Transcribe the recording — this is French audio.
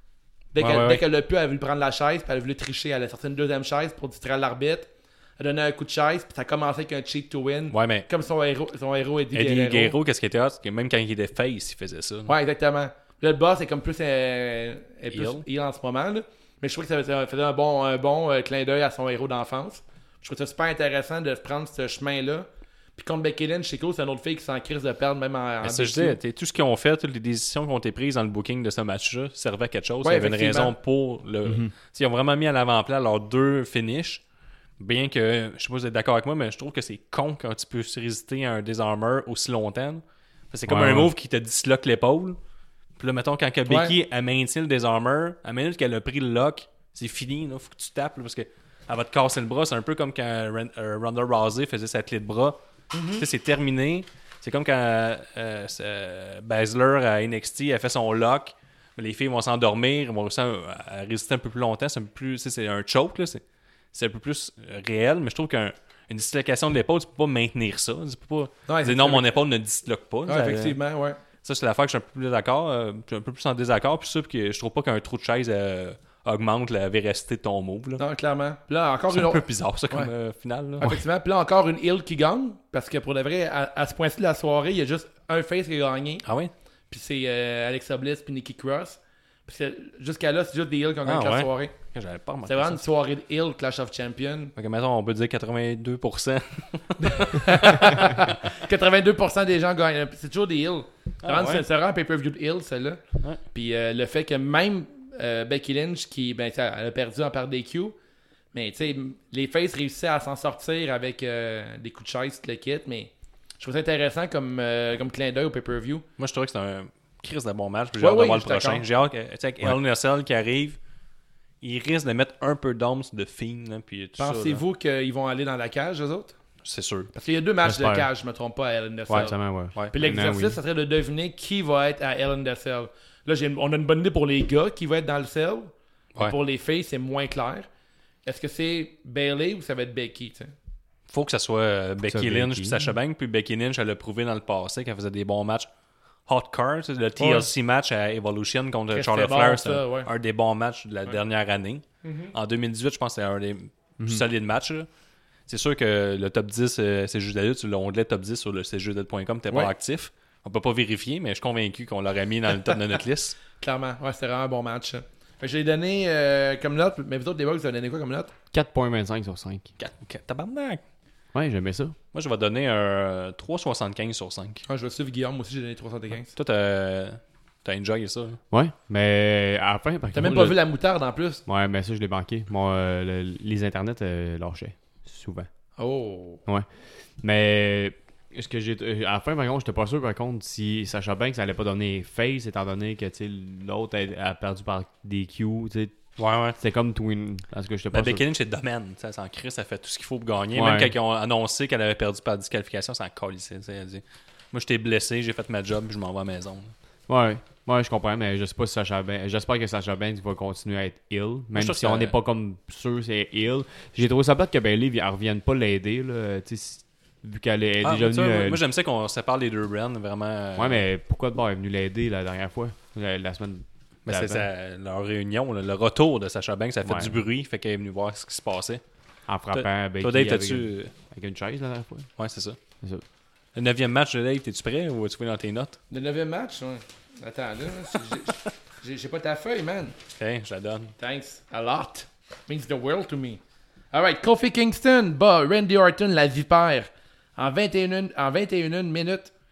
Dès Ouais, qu'elle ouais, dès ouais. qu'elle l'a pu, elle a voulu prendre la chaise, puis elle a voulu tricher. Elle a sorti une deuxième chaise pour distraire l'arbitre. Elle a donné un coup de chaise, puis ça commençait avec un cheat to win. Ouais, mais- Comme son héros, son héros Eddie, Eddie Guerrero. Guerrero, qu'est-ce qui était hot, c'est que même quand il était face, il faisait ça. Ouais, exactement. Là, le boss est comme plus, euh, est plus Heel. heel en ce moment. là. Mais je trouve que ça faisait- faisait un bon, un bon euh, clin d'œil à son héros d'enfance. Je trouve ça super intéressant de prendre ce chemin-là. Puis contre Becky Lynch, c'est cool, c'est une autre fille qui s'en crise de perdre même en. en Mais ça, je BQ. disais, t'sais, tout ce qu'ils ont fait, toutes les décisions qui ont été prises dans le booking de ce match-là servaient à quelque chose. Ouais, il y avait une effectivement. raison pour le. Mhm. T'sais, Ils ont vraiment mis à l'avant-plan leurs deux finishes. Bien que, je sais pas si vous êtes d'accord avec moi, mais je trouve que c'est con quand tu peux se résister à un disarmer aussi longtemps. Parce que C'est comme Ouais, un ouais. move qui te disloque l'épaule. Puis là, mettons, quand que Becky elle maintient le disarmer, à la minute qu'elle a pris le lock, c'est fini, là, faut que tu tapes, là, parce que elle va te casser le bras. C'est un peu comme quand Ren- euh, Ronda Rousey faisait sa clé de bras. Mm-hmm. Tu sais, c'est terminé. C'est comme quand euh, euh, c'est, euh, Baszler à NXT a fait son lock. Les filles vont s'endormir, vont réussir à- à résister un peu plus longtemps. C'est un peu plus, tu sais, c'est un choke, là. C'est, c'est un peu plus euh, réel, mais je trouve qu'une dislocation de l'épaule, tu peux pas maintenir ça. Tu peux pas Ouais, dire c'est non, ça. mon épaule ne disloque pas. Ouais, Ça- effectivement, ouais. ça, c'est l'affaire que je suis un peu plus d'accord. euh, je suis un peu plus en désaccord. Puis ça, puis que je trouve pas qu'un trou de chaise euh, augmente la véracité de ton move. là. Non, clairement. Puis là, encore C'est une un autre. peu bizarre, ça, comme Ouais. euh, finale. là. Effectivement. Puis là, encore une heel qui gagne. Parce que pour de vrai, à, à ce point-ci de la soirée, il y a juste un face qui a gagné. Ah ouais? Puis c'est euh, Alexa Bliss puis Nikki Cross. Puis c'est- jusqu'à là, c'est juste des heels qui ont Ah gagné la ouais? soirée. Que J'avais pas remarqué C'est vraiment ça. une soirée de heel Clash of Champions. Fait que, mettons, on peut dire 82%. 82% des gens gagnent. C'est toujours des heels. C'est Ah vraiment- ouais? C'est vraiment un pay-per-view de heels, celle-là. Ouais. Puis euh, le fait que même euh, Becky Lynch, qui ben, ça, elle a perdu en part des Q, mais tu sais, les faces réussissaient à s'en sortir avec euh, des coups de chaise, tout le kit. Mais je trouve ça intéressant comme, euh, comme clin d'œil au pay-per-view. Moi, je trouvais que c'était un crise de bon match. puis J'ai Ouais, hâte ouais, de voir le je suis prochain. d'accord. J'ai hâte que, tu sais, avec Hell in a Cell qui arrive, il risque de mettre un peu d'ombre de Fiend. là, puis tout ça, là. Pensez-vous qu'ils vont aller dans la cage, eux autres C'est sûr. Parce qu'il y a deux matchs de J'espère. cage, je me trompe pas, à Hell in a Cell. Ouais, exactement, ouais. Ouais. Puis Maintenant, l'exercice, oui. ça serait de deviner qui va être à Hell in the Cell. Là, j'ai- on a une bonne idée pour les gars qui va être dans le cell. Mais Ouais. Pour les filles, c'est moins clair. Est-ce que c'est Bailey ou ça va être Becky? tu sais? Faut que ça soit euh, Becky soit Lynch Becky. puis Sacha Banks. Puis Becky Lynch, elle a prouvé dans le passé qu'elle faisait des bons matchs. Hot Car, tu sais, le TLC match à Evolution contre Qu'est-ce Charlotte que c'est Flair, bon, c'est ça, un, ouais. un des bons matchs de la dernière année. En 2018, je pense que c'est un des plus solides matchs. là. C'est sûr que le top 10, euh, c'est juste la lutte, l'onglet top 10 sur le cjudette.com, t'es Ouais. pas actif. On peut pas vérifier, mais je suis convaincu qu'on l'aurait mis dans le top de notre liste. Clairement, ouais, c'était vraiment un bon match. hein. Fait que je l'ai donné euh, comme note, mais vous autres, les boys, vous avez donné quoi comme note 4.25 sur 5. Quatre- quatre- Tabarnak! Ouais, j'aimais ça. Moi, je vais donner un 3,75 sur 5. Ah, Je vais suivre Guillaume, moi aussi, j'ai donné 315. Toi, t'as t'as enjoyé ça. hein? Ouais, mais à la fin, par T'as contre, même pas le- vu la moutarde en plus Ouais, mais ça, je l'ai banqué. Mon, euh, le- les internets euh, lâchaient, souvent. Oh Ouais. Mais ce que j'ai. euh, À la fin, par contre, j'étais pas sûr, par contre, si Sacha Banks allait pas donner face, étant donné que tu sais, l'autre a, a perdu par des Q. tu sais. Ouais, ouais. C'était comme Twin. Parce que j'étais Mais pas Becky sûr. Lynch, c'est le domaine. tu sais, Elle s'en crisse, ça fait tout ce qu'il faut pour gagner. Ouais. Même quand ils ont annoncé qu'elle avait perdu par disqualification, ça en colissait. tu sais, Elle dit Moi, j'étais blessé, j'ai fait ma job, puis je m'en vais à la maison. Ouais. Ouais, je comprends, mais je sais pas si Sacha Banks. J'espère que Sacha Banks va continuer à être ill. Même trouve si que- on n'est pas comme sûr c'est ill. J'ai trouvé ça plate que Bailey elle revienne pas l'aider, là. Tu sais, si- vu qu'elle est Ah, déjà tu sais, venue. moi, euh, moi, j'aime ça qu'on sépare les deux brands, vraiment. euh, Ouais, mais pourquoi de bord est venu l'aider la dernière fois La, la semaine. mais c'est d'avant? sa- leur réunion, là, le retour de Sacha Banks, ça fait Ouais. du bruit, fait qu'elle est venue voir ce qui se passait. En frappant Toi, Becky toi, Dave, avec, t'as-tu. euh, avec une chaise la dernière fois. Ouais, c'est ça. C'est ça. Le neuvième match, Dave, t'es-tu prêt ou as-tu vu dans tes notes Le neuvième match ouais. Attends, là, j'ai- j'ai j'ai pas ta feuille, man. Ok, je la donne. Thanks a lot. Means the world to me. Alright, Kofi Kingston bat Randy Orton la vipère en 21, en 21 minutes.